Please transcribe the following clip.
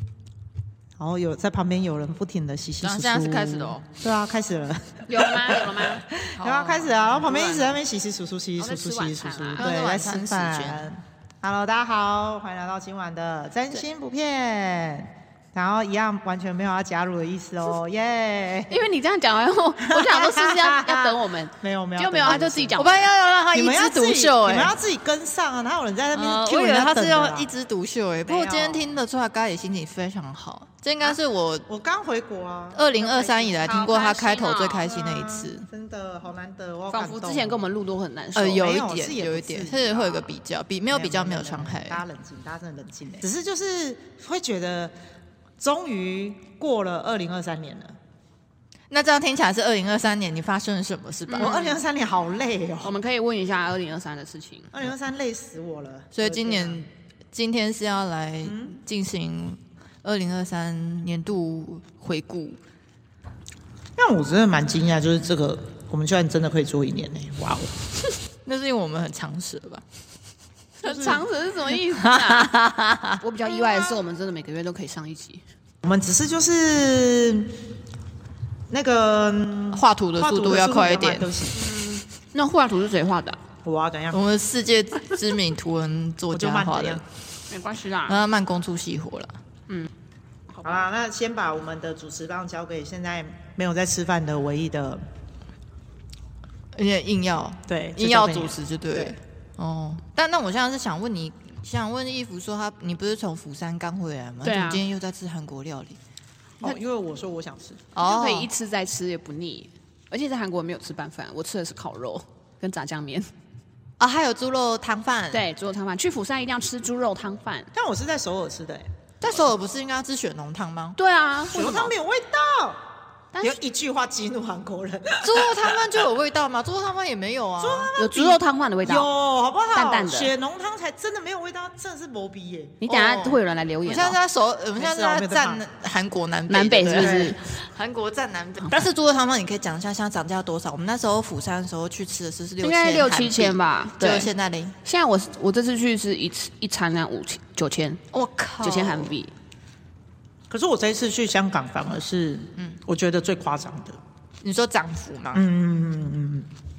后哦有在旁边有人不停的洗洗然簌后簌。现在是开始了哦。对啊，开始了，有了吗？有了吗？好然后开始了，然后旁边一直在那边洗洗簌簌、洗洗哦在簌簌、吃洗晚洗簌餐簌，啦对，在晚吃餐时饭间。 Hello，大家好，欢迎来到今晚的真心不骗。然后一样完全没有要加入的意思哦，耶！ 因为你这样讲完后，我想说是不是要要等我们？没有没有，就没有，他啊就自己讲。我发现要要让他你一们要枝自独己秀你们要哎、呃自己跟上啊！哪有人在那边 cue 我以为人家他等是的啦？要一枝独秀哎、不过今天听得出来，咖喱心情非常好。这应啊该是我我刚回国啊，二零二三以来听过他开头最开对心啊的一次。真的好难得，我好仿感佛动之前哦跟我们录都很难受。呃，有没一有是也点，不有一点，至于是会有啊个比较，比没有比较没有伤害。大家冷静，大家真的冷静欸只是就是会觉得，终于过了二零二三年了。那这样听起来是二零二三年你发生了什么是吧？我二零二三年好累我哦，们可以问一下二零二三的事情。二零二三累死我了。所以今我的年今天是要来嗯进行二零二三年度回顾。天啊，但我真的蛮惊讶，就是这个我们居然真的可以做一年呢、哇哦！那是因为我们很长舌吧？长舌是什么意思啊？我比较意外的是，我们真的每个月都可以上一集。我们只是就是那个嗯画图的画速图度的要快一比较慢点对。不起，那画图是谁画的啊？我要等一下 我，们世界知名图文作我就家慢画了一的样。，没关系啦。让他慢工出细活了。好啦，那先把我们的主持棒交给现在没有在吃饭的唯一的而且硬要对硬要主持就对了对哦。但那我现在是想问你，想问义福说他，你不是从釜山刚回来吗？对啊怎么今天又在吃韩国料理哦哦，因为我说我想吃，就可以一吃再吃也不腻。而且在韩国没有吃拌饭，我吃的是烤肉跟炸酱面。啊，还有猪肉汤饭。，对，猪肉汤饭。去釜山一定要吃猪肉汤饭。但我是在首尔吃的、欸，但首尔不是应该要吃血浓汤吗？对啊，我为什说么它没有味道，但有是一句话激怒韩国 人，猪肉汤饭就有味道吗？猪肉汤饭也没有啊。有猪肉汤饭的味有道。好不好？淡淡的血浓汤才真的没有味道，真的是磨逼耶、你等下哦会有人来留我言们哦。现在在首，我们现没在在事啊我站没有在韩国南南北对是对不是？韩国站南北。 但是猪肉汤饭你可以讲一下现在涨价多少？我们那时候釜山的时候去吃的是是六应千，该六七千。吧？就对，现在嘞，现在我是我这次去是一次一餐呢五千九千我靠，九千韩币，可是我这一次去香港反而是，嗯，我觉得最夸张的，你说涨幅吗？嗯嗯嗯嗯，